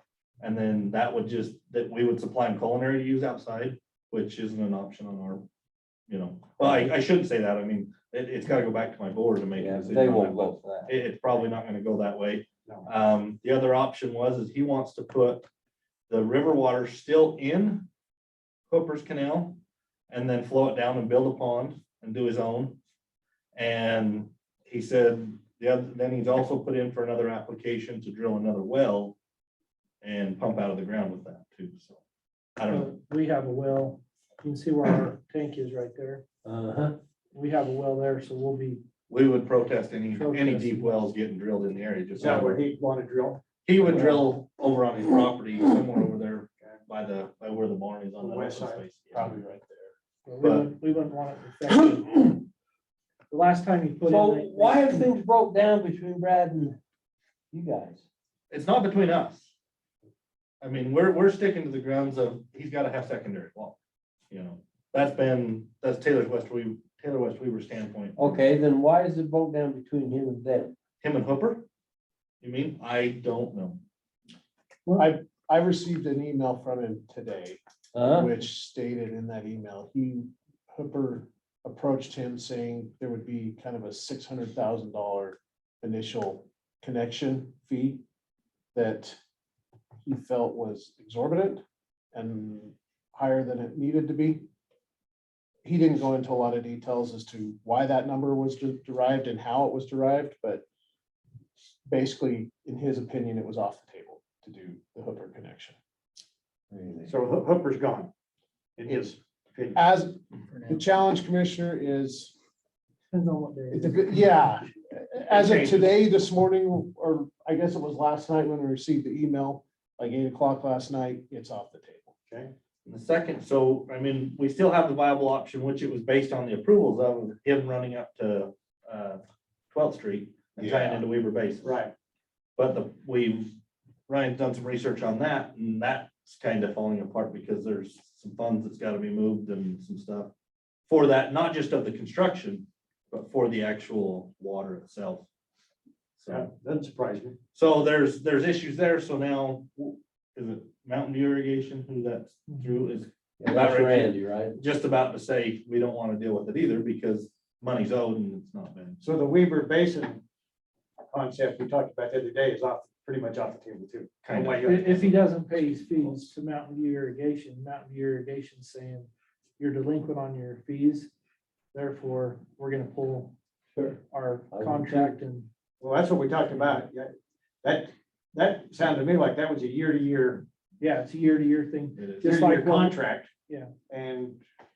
And then that would just, that we would supply him culinary to use outside, which isn't an option on our, you know, well, I, I shouldn't say that. I mean, it, it's gotta go back to my board to make. a Yeah, decision they on won't that, vote for but It, it's probably not gonna go that way. No. Um, the other option was, is he wants to put the river water still in Hooper's Canal and then flow it down and build a pond and do his own. And he said, the other, then he's also put in for another application to drill another well and pump out of the ground with that too, so. I don't know, We have a well, you can see where our tank is right there. that. Uh-huh. We have a well there, so we'll be, we would protest any, any Protest. deep wells getting drilled in the area, just. he wanted to drill? He would drill over on his property somewhere over there by the, by where the barn is on the west side. Probably right we But- wouldn't, we wouldn't want it affected. The last time you put there. in. So they- they- why have things broke down between Brad and you guys? It's not between us. I mean, we're, we're sticking to the grounds of, he's gotta have secondary wall, you know, that's been, that's Taylor's West, we, Taylor West Weaver standpoint. Okay, then why is it broke down between him and them? Him and Hooper? You mean? I don't know. I received an email from him today, Huh? which stated in that email, he, Hooper approached him saying there would be kind of a six hundred thousand dollar initial connection fee that he felt was exorbitant and higher than it needed to be. He didn't go into a lot of details as to why that number was de- derived and how it was derived, but basically, in his opinion, it was off the table to do the Hooper connection. So Hoo- Hooper's gone. In his opinion. As, the challenge commissioner is, Depends on what day. it it's is. a bit- yeah, as of today, this morning, or I guess it was last night when we received the email, like eight o'clock last night, it's off the table. And The second, so, I mean, we still have the viable option, which it was based on the approvals of him running up to, uh, Twelfth Street and tying Yeah. into Weaver Basin. Right. But the, we've, Ryan's done some research on that, and that's kind of falling apart because there's some funds that's gotta be moved and some stuff. For that, not just of the construction, but for the actual water itself. So, That Doesn't surprise me. so there's, there's issues there, so now, is it Mountain Dew Irrigation, who that's through, is Yeah, That's About right. Randy, right? just about to say, we don't wanna deal with it either, because money's owed and it's not been. So the Weaver Basin concept we talked about the other day is off, pretty much off the table too. Kind of. Why you- If, if he doesn't pay his fees to Mountain View Irrigation, Mountain View Irrigation saying you're delinquent on your fees, therefore, we're gonna pull Sure. our I would contract and Well, that's what we talked about. Yeah, that, that sounded to me like that was a year-to-year, Yeah, it's a year-to-year thing. It is. Just year-to-year like what- contract. Yeah. And